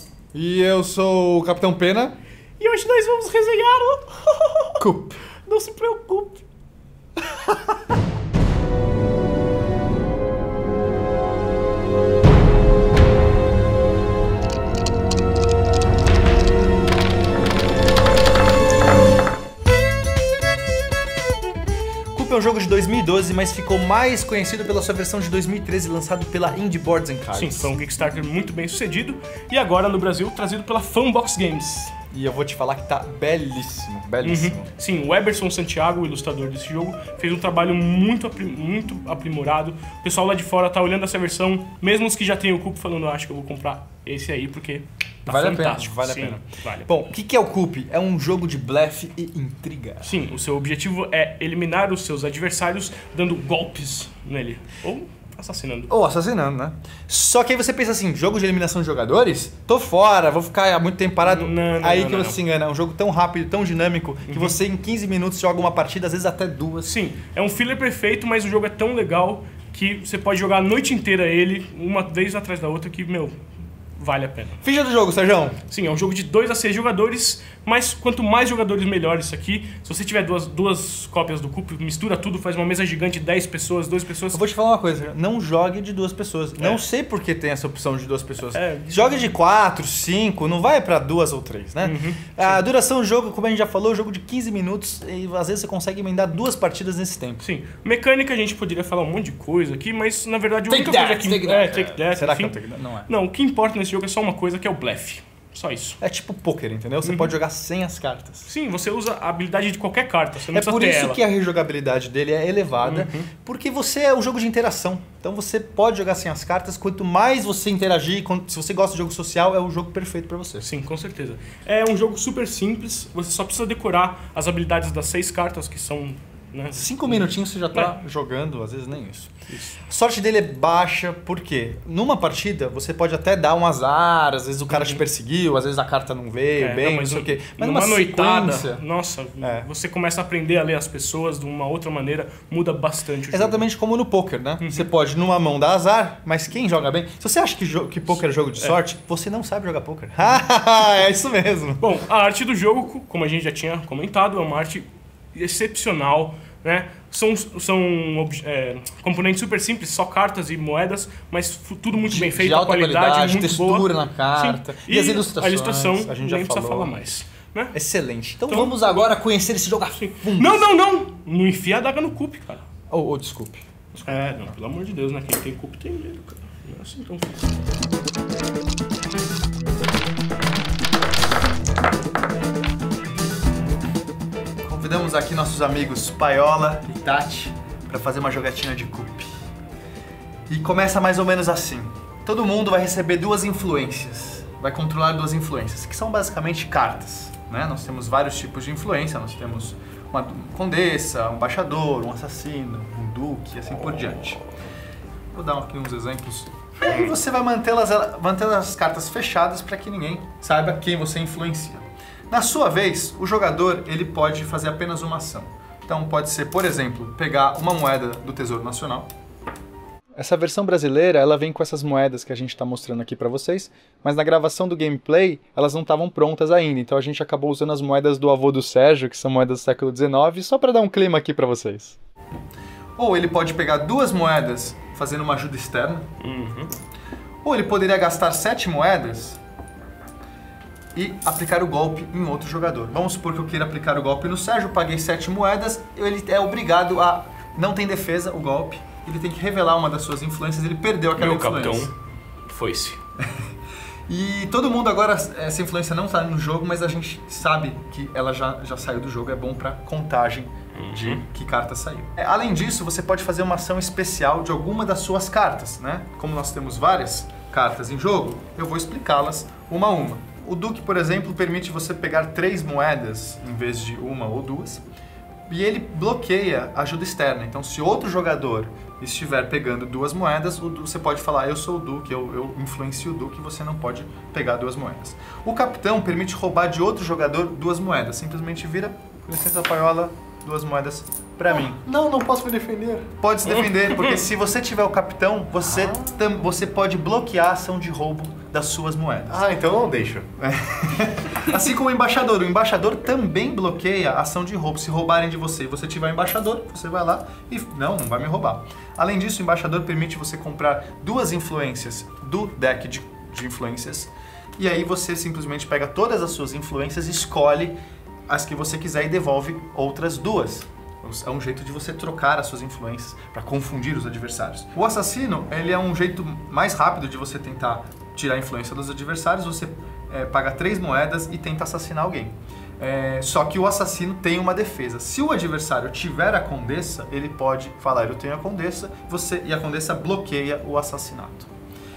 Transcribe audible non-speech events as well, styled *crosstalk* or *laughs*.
E eu sou o Capitão Pena. e hoje nós vamos resenhar o. Cup. *laughs* Não se preocupe. *laughs* Cup é um jogo de 2012, mas ficou mais conhecido pela sua versão de 2013, lançado pela Indie Boards and Cards. Sim, foi um Kickstarter muito bem sucedido e agora no Brasil trazido pela Funbox Games. E eu vou te falar que tá belíssimo, belíssimo. Uhum. Sim, o Eberson Santiago, o ilustrador desse jogo, fez um trabalho muito, muito aprimorado. O pessoal lá de fora tá olhando essa versão, mesmo os que já têm o cupo, falando, "Ah, acho que eu vou comprar esse aí, porque tá Vale a pena, fantástico. vale a Sim, pena. Vale. Bom, o que que é o Cup? É um jogo de blefe e intriga. Sim, o seu objetivo é eliminar os seus adversários dando golpes nele. Ou assassinando. Ou assassinando, né? Só que aí você pensa assim, jogo de eliminação de jogadores? Tô fora, vou ficar há muito tempo parado. Não, não, aí não, que você não. se engana. É um jogo tão rápido, tão dinâmico, que você em 15 minutos joga uma partida, às vezes até duas. Sim, é um filler perfeito, mas o jogo é tão legal que você pode jogar a noite inteira ele, uma vez atrás da outra, que, meu, vale a pena. Ficha do jogo, Sérgio. Sim, é um jogo de 2 a 6 jogadores, mas quanto mais jogadores, melhor isso aqui. Se você tiver duas, duas cópias do cupo, mistura tudo, faz uma mesa gigante, 10 pessoas, 2 pessoas. Eu vou te falar uma coisa, não jogue de duas pessoas. É. Não sei por que tem essa opção de duas pessoas. É. Jogue de quatro, cinco, não vai pra duas ou três, né? Uhum, a duração do jogo, como a gente já falou, é um jogo de 15 minutos e às vezes você consegue emendar duas partidas nesse tempo. Sim, mecânica a gente poderia falar um monte de coisa aqui, mas na verdade a Take única that, coisa que take é, that. take that, Será que enfim. é o take that? Não é. Não, o que importa nesse jogo é só uma coisa que é o blefe. Só isso. É tipo poker, entendeu? Você pode jogar sem as cartas. Sim, você usa a habilidade de qualquer carta, você não É por isso ela. Uhum. que a rejogabilidade dele é elevada, porque você é um jogo de interação. Então você pode jogar sem as cartas. Quanto mais você interagir, se você gosta de jogo social, é o jogo perfeito pra você. Sim, com certeza. É um jogo super simples, você só precisa decorar as habilidades das seis cartas que são. Né? Cinco minutinhos você já tá É. jogando, às vezes nem isso. Isso. A sorte dele é baixa, porque numa partida você pode até dar um azar, às vezes o cara te perseguiu, às vezes a carta não veio É, bem, não, não mas sei o quê. Mas numa numa noitada, nossa, É. você começa a aprender a ler as pessoas de uma outra maneira, muda bastante o jogo. Exatamente como no poker, né? Uhum. Você pode numa mão dar azar, mas quem joga bem. Se você acha que, que poker é jogo de É. sorte, você não sabe jogar poker. *laughs* é isso mesmo. Bom, a arte do jogo, co- como a gente já tinha comentado, é uma arte excepcional, né? São, são é, componentes super simples, só cartas e moedas, mas tudo muito De- bem de feito, a alta qualidade, qualidade, muito textura boa. na carta. Sim. E as ilustrações, A ilustração, a gente já nem precisa falou. falar mais. Né? Excelente. Então, Então- vamos agora conhecer esse jogo a fundo. Não, não, não! Não enfia a daga no cup, cara. Oh, oh, desculpe. É, não, pelo amor de Deus, né? Quem tem cup tem medo, cara. Não é assim tão fácil. Convidamos aqui nossos amigos Paiola e Tati para fazer uma jogatina de cup. E começa mais ou menos assim. Todo mundo vai receber duas influências. Vai controlar duas influências, que são basicamente cartas. Né? Nós temos vários tipos de influência. Nós temos uma condessa, um embaixador, um assassino, um duque e assim por diante. Vou dar aqui uns exemplos. E *laughs* você vai mantê-las mantendo as cartas fechadas para que ninguém saiba quem você influencia. Na sua vez, o jogador ele pode fazer apenas uma ação. Então pode ser, por exemplo, pegar uma moeda do Tesouro Nacional. Essa versão brasileira, ela vem com essas moedas que a gente está mostrando aqui para vocês, mas na gravação do gameplay elas não estavam prontas ainda, então a gente acabou usando as moedas do avô do Sérgio, que são moedas do século XIX, só para dar um clima aqui para vocês. Ou ele pode pegar duas moedas fazendo uma ajuda externa, Uhum. ou ele poderia gastar sete moedas e aplicar o golpe em outro jogador. Vamos supor que eu queira aplicar o golpe no Sérgio, paguei sete moedas, ele é obrigado a. Não tem defesa o golpe, ele tem que revelar uma das suas influências, ele perdeu aquela Meu influência. capitão foi-se. *laughs* E todo mundo agora, essa influência não está no jogo, mas a gente sabe que ela já, já saiu do jogo, é bom para contagem de que carta saiu. É, além disso, você pode fazer uma ação especial de alguma das suas cartas, né? Como nós temos várias cartas em jogo, eu vou explicá-las uma a uma. O Duque, por exemplo, permite você pegar três moedas em vez de uma ou duas. E ele bloqueia a ajuda externa. Então, se outro jogador estiver pegando duas moedas, você pode falar: Eu sou o Duque, eu, eu influencio o Duque, você não pode pegar duas moedas. O capitão permite roubar de outro jogador duas moedas. Simplesmente vira, com licença, paiola, duas moedas pra mim. Não, não posso me defender. Pode se defender, porque *laughs* se você tiver o capitão, você, tam- você pode bloquear a ação de roubo das suas moedas. Ah, então não deixo. *laughs* Assim como o embaixador. O embaixador também bloqueia a ação de roubo. Se roubarem de você e você tiver embaixador, você vai lá e. Não, não vai me roubar. Além disso, o embaixador permite você comprar duas influências do deck de, de influências. E aí você simplesmente pega todas as suas influências, escolhe as que você quiser e devolve outras duas. É um jeito de você trocar as suas influências para confundir os adversários. O assassino, ele é um jeito mais rápido de você tentar tirar a influência dos adversários. Você é, paga três moedas e tenta assassinar alguém. É, só que o assassino tem uma defesa. Se o adversário tiver a condessa, ele pode falar: Eu tenho a condessa, você e a condessa bloqueia o assassinato.